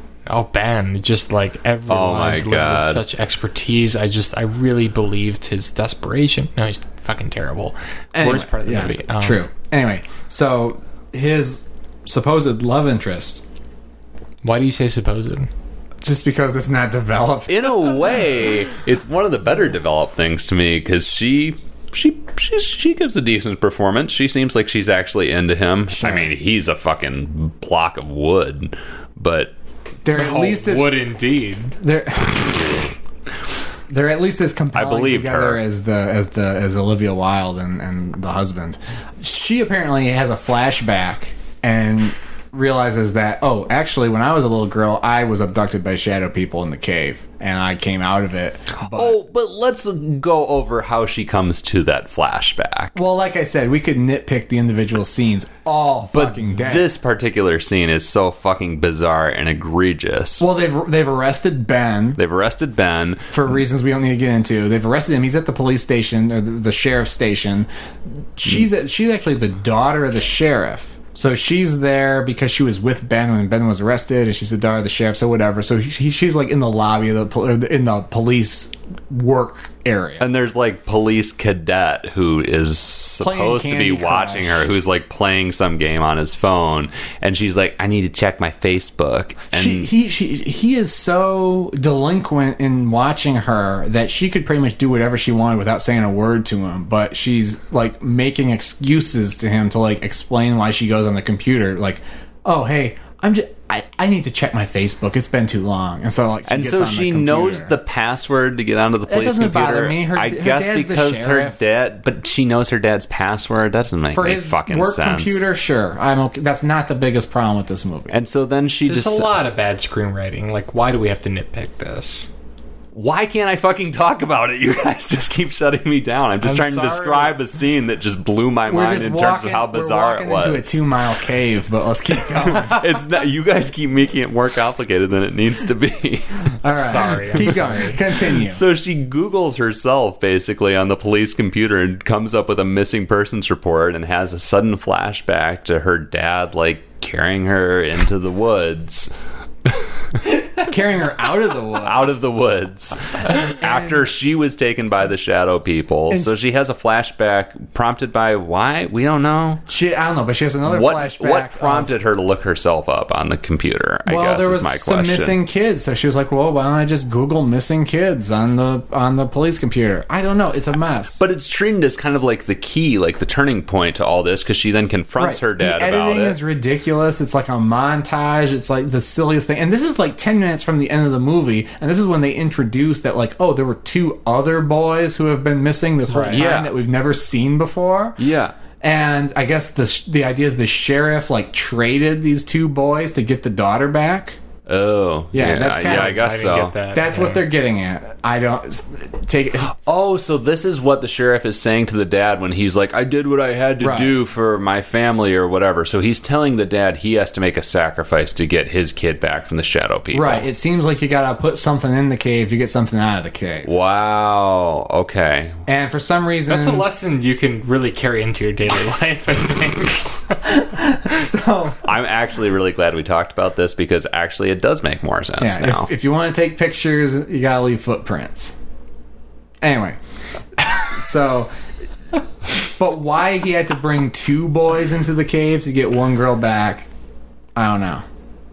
Oh, Ben! Just like everyone Oh my delivered God. such expertise. I just, I really believed his desperation. No, he's fucking terrible. Worst part of the yeah, movie. Um, True. Anyway, so his supposed love interest, Why do you say supposed? just because it's not developed, In a way, it's one of the better developed things to me because she. She she's, she gives a decent performance. She seems like she's actually into him. I mean, he's a fucking block of wood, but they're at least as Oh, would indeed. they're they're at least as compelling I believed together her. as the as the as Olivia Wilde and and the husband. She apparently has a flashback and realizes that oh, actually, when I was a little girl, I was abducted by shadow people in the cave, and I came out of it. But, Oh, but let's go over how she comes to that flashback. well, like I said, we could nitpick the individual scenes all but fucking day. this particular scene is so fucking bizarre and egregious. well, they've they've arrested Ben. They've arrested Ben. for reasons we don't need to get into. They've arrested him. He's at the police station or the, the sheriff's station. She's at, she's actually the daughter of the sheriff. So she's there because she was with Ben when Ben was arrested, and she's the daughter of the sheriff. So whatever. So he, she's like in the lobby of the pol- or the- in the police work area. And there's like police cadet who is supposed to be Candy watching Crush. her, who's like playing some game on his phone, and she's like, "I need to check my Facebook." And she, he she, he is so delinquent in watching her that she could pretty much do whatever she wanted without saying a word to him but she's like making excuses to him to like explain why she goes on the computer like oh hey i'm just I, I need to check my Facebook. It's been too long, and so like, she and gets so on the she computer. knows the password to get onto the police doesn't computer. bother me. Her- I her guess dad's the because her sheriff. dad, but she knows her dad's password. That doesn't make for any his fucking work sense. computer. Sure, I'm okay. That's not the biggest problem with this movie. And so then she There's uh, just a lot of bad screenwriting. Like, why do we have to nitpick this? why can't I fucking talk about it? You guys just keep shutting me down. I'm just I'm trying sorry. to describe a scene that just blew my mind in terms of how bizarre we're walking it was. into a two mile cave, but let's keep going. it's not, you guys keep making it more complicated than it needs to be. All right, Sorry, I'm keep going. Continue. so she Googles herself basically on the police computer and comes up with a missing persons report and has a sudden flashback to her dad like carrying her into the woods, carrying her out of the woods. out of the woods, after she was taken by the shadow people. So she has a flashback prompted by why? We don't know. She, I don't know, but she has another What, flashback. what of- prompted her to look herself up on the computer? I well, guess there was is my some question. missing kids, so she was like, "Well, why don't I just Google missing kids on the on the police computer?" I don't know. It's a mess. But it's treated as kind of like the key, like the turning point to all this, because she then confronts her dad the about editing it. is ridiculous. It's like a montage. It's like the silliest thing. And this is like ten minutes from the end of the movie, and this is when they introduce that, like, oh, there were two other boys who have been missing this whole time Yeah. that we've never seen before. yeah. And I guess the sh- the idea is the sheriff like traded these two boys to get the daughter back. Oh. Yeah, that's kind yeah. of- I guess I didn't so. get that. That's what they're getting at. I don't take. Oh, so this is what the sheriff is saying to the dad when he's like, "I did what I had to Right. do for my family or whatever." So he's telling the dad he has to make a sacrifice to get his kid back from the shadow people. Right. It seems like you gotta put something in the cave to get something out of the cave. Wow. Okay. And for some reason, That's a lesson you can really carry into your daily life, I think. So I'm actually really glad we talked about this because actually it does make more sense yeah, now. if, if you want to take pictures, you gotta leave footprints. Anyway, so. But why he had to bring two boys into the cave to get one girl back, I don't know.